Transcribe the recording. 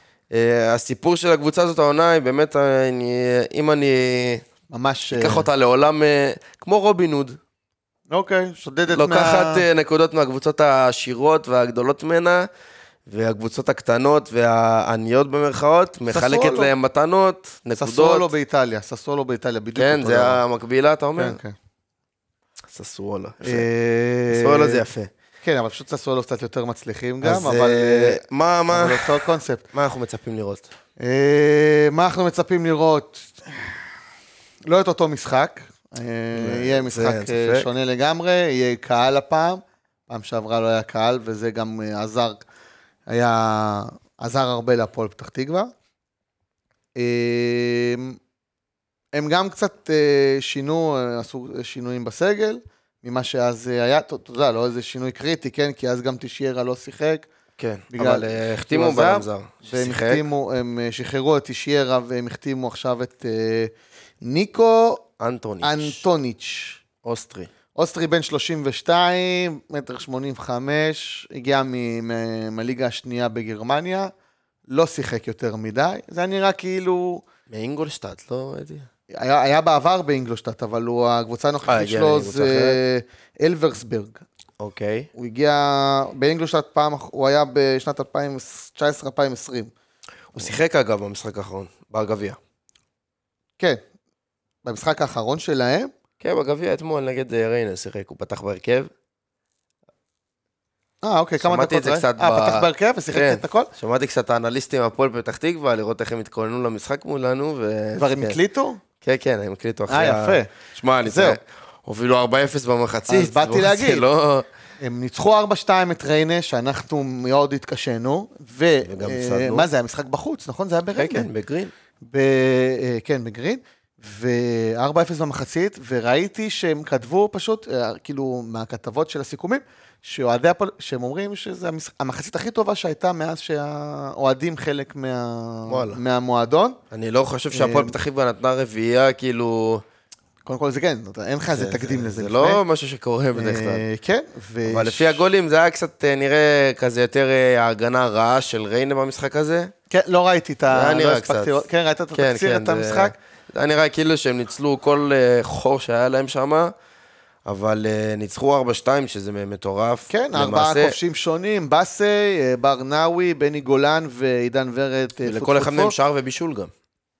אה, הסיפור של הקבוצה הזאת העונה היא באמת, אה, אני, אם אני ממש... אקח אה, אותה לעולם, אה, כמו רובין הוד, אוקיי, שודדת מה... לוקחת אה, נקודות מהקבוצות העשירות והגדולות ממנה, והקבוצות הקטנות והעניות במרכאות, מחלקת ססוולו. להן מתנות, ססוולו נקודות. באיטליה, ססוולו באיטליה, בדיוק כן, אותו זה דבר. המקבילה, אתה אומר? כן, כן. ססוולו. יפה. אה, ססוולו זה יפה. כן, אבל פשוט ססוולו קצת יותר מצליחים גם, אז אבל... אה, אה, מה, מה, אבל אותו קונספט. מה אנחנו מצפים לראות? אה, מה אנחנו מצפים לראות? לא את אותו משחק, אה, יהיה משחק אין אה, ספק. שונה לגמרי, יהיה קהל הפעם, פעם שעברה לא היה קהל, וזה גם אה, עזר, היה, עזר הרבה להפועל פתח תקווה. אה, הם גם קצת אה, שינו, אה, עשו שינויים בסגל, ממה שאז אה, היה, אתה אתה יודע, לא איזה שינוי קריטי, כן? כי אז גם תשיירה לא שיחק, כן, בגלל אבל אה, החתימו שהוא עזב, בלם זר, והם ששיחק. החתימו, הם אה, שחררו את אישיירה והם החתימו עכשיו את אה, ניקו אנטוניץ', אנטוניץ'. אוסטרי. אוסטרי בן 32, מטר 85, הגיע מ- מ- מהליגה השנייה בגרמניה, לא שיחק יותר מדי. זה היה נראה כאילו... מאינגולשטאט, לא ראיתי. היה, היה בעבר באינגלושטאט, אבל הוא, הקבוצה אה, הנוכחית הגיע שלו לקבוצה זה אלברסברג. אוקיי. הוא הגיע באינגלושטאט פעם, אח- הוא היה בשנת 2019-2020. הוא שיחק אגב במשחק האחרון, בגביע. כן, במשחק האחרון שלהם, כן, בגביע אתמול נגד אה, ריינה שיחק, הוא פתח בהרכב. אה, אוקיי, כמה דקות? שמעתי את זה ראי? קצת ב- אה, פתח בהרכב ושיחק כן. את הכל? שמעתי קצת את האנליסטים מהפועל פתח תקווה, לראות איך הם התכוננו למשחק מולנו. ו... כבר הם כן. הקליטו? כן, כן, הם הקליטו אחרי אה, יפה. שמע, אני זהו. זהו. הובילו 4-0 במחצית. אז באתי בוא, זה להגיד. לא... הם ניצחו 4-2 את ריינה, שאנחנו מאוד התקשינו, ו... וגם אה, הפסדנו. מה זה, היה משחק בחוץ, נכון? זה היה בריינה. כן, כן, בגרין. ב... אה, כן, בגרין. ו-4-0 במחצית, וראיתי שהם כתבו פשוט, אה, כאילו, מהכתבות של הסיכומים, שאוהדי הפועל, שהם אומרים שזו המש... המחצית הכי טובה שהייתה מאז שהאוהדים חלק מה... וואלה. מהמועדון. אני לא חושב שהפועל אה, פתח תקווה נתנה רביעייה, כאילו... קודם כל זה כן, אתה- אין לך איזה תקדים לזה. זה לפני. לא משהו שקורה בדרך כלל. אה, כן, ו... אבל לפי הגולים זה היה קצת אה, נראה כזה יותר אה, ההגנה הרעה של ריינה במשחק הזה. כן, לא ראיתי את זה ה... היה לא נראה הספקתי קצת. לראות. כן, ראית את כן, התקציר, כן. את המשחק? זה- זה היה נראה כאילו שהם ניצלו כל אה, חור שהיה להם שם, אבל אה, ניצחו 4-2, שזה מטורף. כן, ארבעה למעשה, כובשים שונים, באסי, אה, בר נאווי, בני גולן ועידן ורד. אה, ולכל פוט, אחד פוט, מהם פוט. שער ובישול גם.